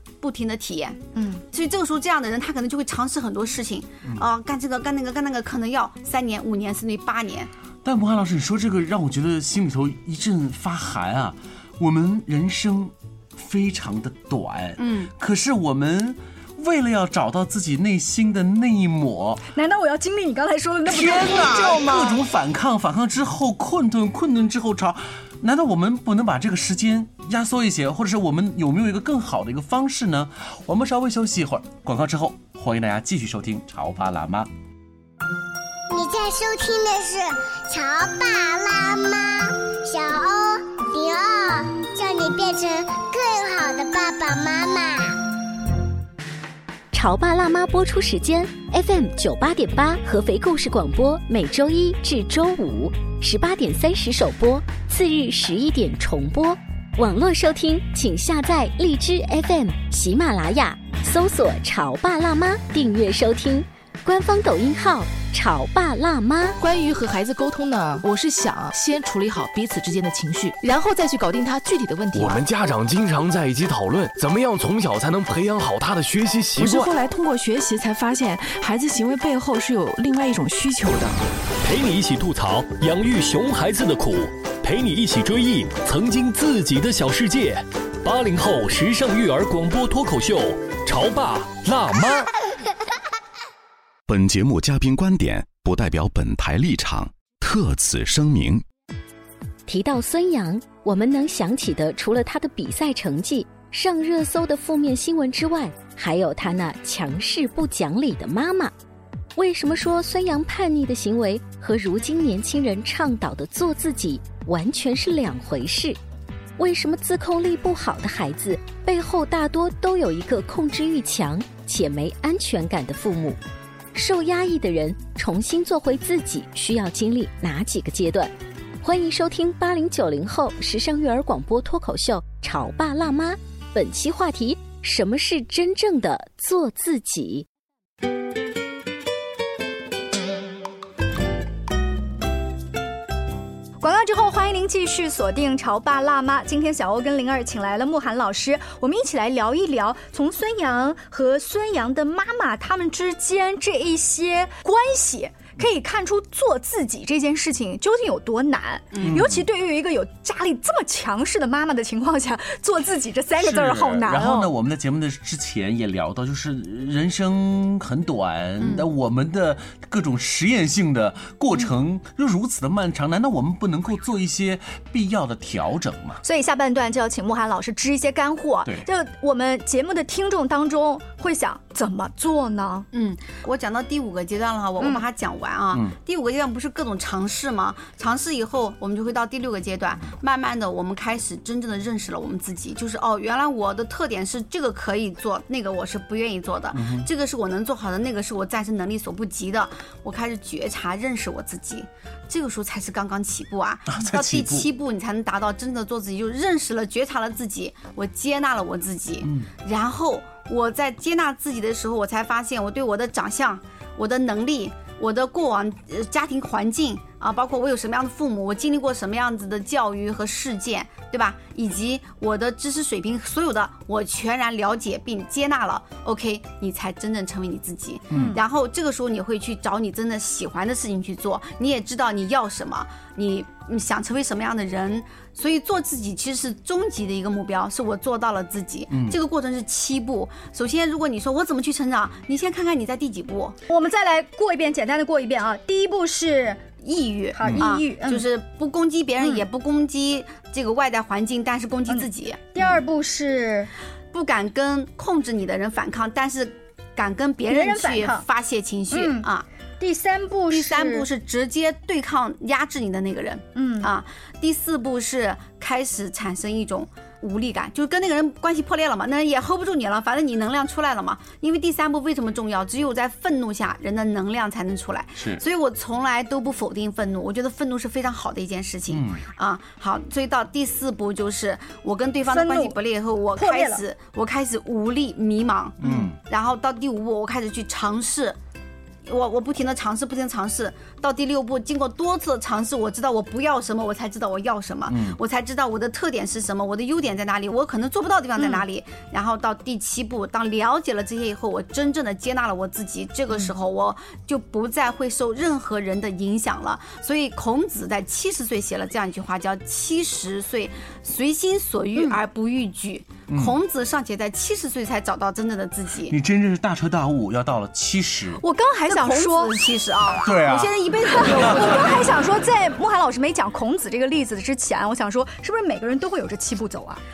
不停的体验，嗯，所以这个时候这样的人，他可能就会尝试很多事情，啊，干这个干那个干那个，可能要三年、五年甚至于八年。但孟涵老师，你说这个让我觉得心里头一阵发寒啊！我们人生非常的短，嗯，可是我们为了要找到自己内心的那一抹，难道我要经历你刚才说的那么多吗？各种反抗，反抗之后困顿，困顿之后吵。难道我们不能把这个时间压缩一些，或者是我们有没有一个更好的一个方式呢？我们稍微休息一会儿，广告之后，欢迎大家继续收听《潮爸辣妈》。你在收听的是《潮爸辣妈》，小欧零二，叫你变成更好的爸爸妈妈。《潮爸辣妈》播出时间：FM 九八点八，合肥故事广播，每周一至周五十八点三十首播。次日十一点重播，网络收听请下载荔枝 FM、喜马拉雅，搜索“潮爸辣妈”订阅收听。官方抖音号“潮爸辣妈”。关于和孩子沟通呢，我是想先处理好彼此之间的情绪，然后再去搞定他具体的问题。我们家长经常在一起讨论，怎么样从小才能培养好他的学习习惯。我是后来通过学习才发现，孩子行为背后是有另外一种需求的。陪你一起吐槽养育熊孩子的苦。陪你一起追忆曾经自己的小世界，八零后时尚育儿广播脱口秀，潮爸辣妈。本节目嘉宾观点不代表本台立场，特此声明。提到孙杨，我们能想起的除了他的比赛成绩、上热搜的负面新闻之外，还有他那强势不讲理的妈妈。为什么说孙杨叛逆的行为和如今年轻人倡导的做自己完全是两回事？为什么自控力不好的孩子背后大多都有一个控制欲强且没安全感的父母？受压抑的人重新做回自己需要经历哪几个阶段？欢迎收听八零九零后时尚育儿广播脱口秀《潮爸辣妈》，本期话题：什么是真正的做自己？广告之后，欢迎您继续锁定《潮爸辣妈》。今天小欧跟灵儿请来了慕寒老师，我们一起来聊一聊从孙杨和孙杨的妈妈他们之间这一些关系。可以看出做自己这件事情究竟有多难。尤其对于一个有家里这么强势的妈妈的情况下，做自己这三个字儿好难哦。然后呢，我们在节目的之前也聊到，就是人生很短，那我们的各种实验性的过程又如此的漫长，难道我们不能够做一些必要的调整吗？所以下半段就要请慕寒老师支一些干货。对，就我们节目的听众当中会想怎么做呢？嗯，我讲到第五个阶段了哈，我我把它讲完啊。第五个阶段不是各种尝试吗？尝试以后，我们就会到第六个阶段，慢慢的我们开始真正的认识了我们自己，就是哦，原来我的特点是这个可以做，那个我是不愿意做的，这个是我能做好的，那个是我暂时能力所不及的。我开始觉察认识我自己，这个时候才是刚刚起步啊。到第七步你才能达到真正的做自己，就认识了、觉察了自己，我接纳了我自己，然后我在接纳自己的时候，我才发现我对我的长相、我的能力。我的过往呃家庭环境啊，包括我有什么样的父母，我经历过什么样子的教育和事件，对吧？以及我的知识水平，所有的我全然了解并接纳了。OK，你才真正成为你自己。嗯，然后这个时候你会去找你真的喜欢的事情去做，你也知道你要什么，你想成为什么样的人。所以做自己其实是终极的一个目标，是我做到了自己。嗯，这个过程是七步。首先，如果你说我怎么去成长，你先看看你在第几步。我们再来过一遍，简单的过一遍啊。第一步是抑郁，好，抑郁就是不攻击别人，也不攻击这个外在环境，但是攻击自己。第二步是不敢跟控制你的人反抗，但是敢跟别人去发泄情绪啊。第三步，第三步是直接对抗压制你的那个人，嗯啊。第四步是开始产生一种无力感，就是跟那个人关系破裂了嘛，那也 hold 不住你了，反正你能量出来了嘛。因为第三步为什么重要？只有在愤怒下，人的能量才能出来。是，所以我从来都不否定愤怒，我觉得愤怒是非常好的一件事情。嗯啊，好，所以到第四步就是我跟对方的关系破裂以后，我开始我开始无力迷茫，嗯，然后到第五步，我开始去尝试。我我不停的尝试，不停的尝试，到第六步，经过多次的尝试，我知道我不要什么，我才知道我要什么，嗯，我才知道我的特点是什么，我的优点在哪里，我可能做不到的地方在哪里。然后到第七步，当了解了这些以后，我真正的接纳了我自己，这个时候我就不再会受任何人的影响了。所以孔子在七十岁写了这样一句话，叫七十岁随心所欲而不逾矩。孔子尚且在七十岁才找到真正的自己，你真正是大彻大悟，要到了七十。我刚还想说七十啊，对啊，我现在一辈子。我刚还想说，在慕寒老师没讲孔子这个例子之前，我想说，是不是每个人都会有这七步走啊？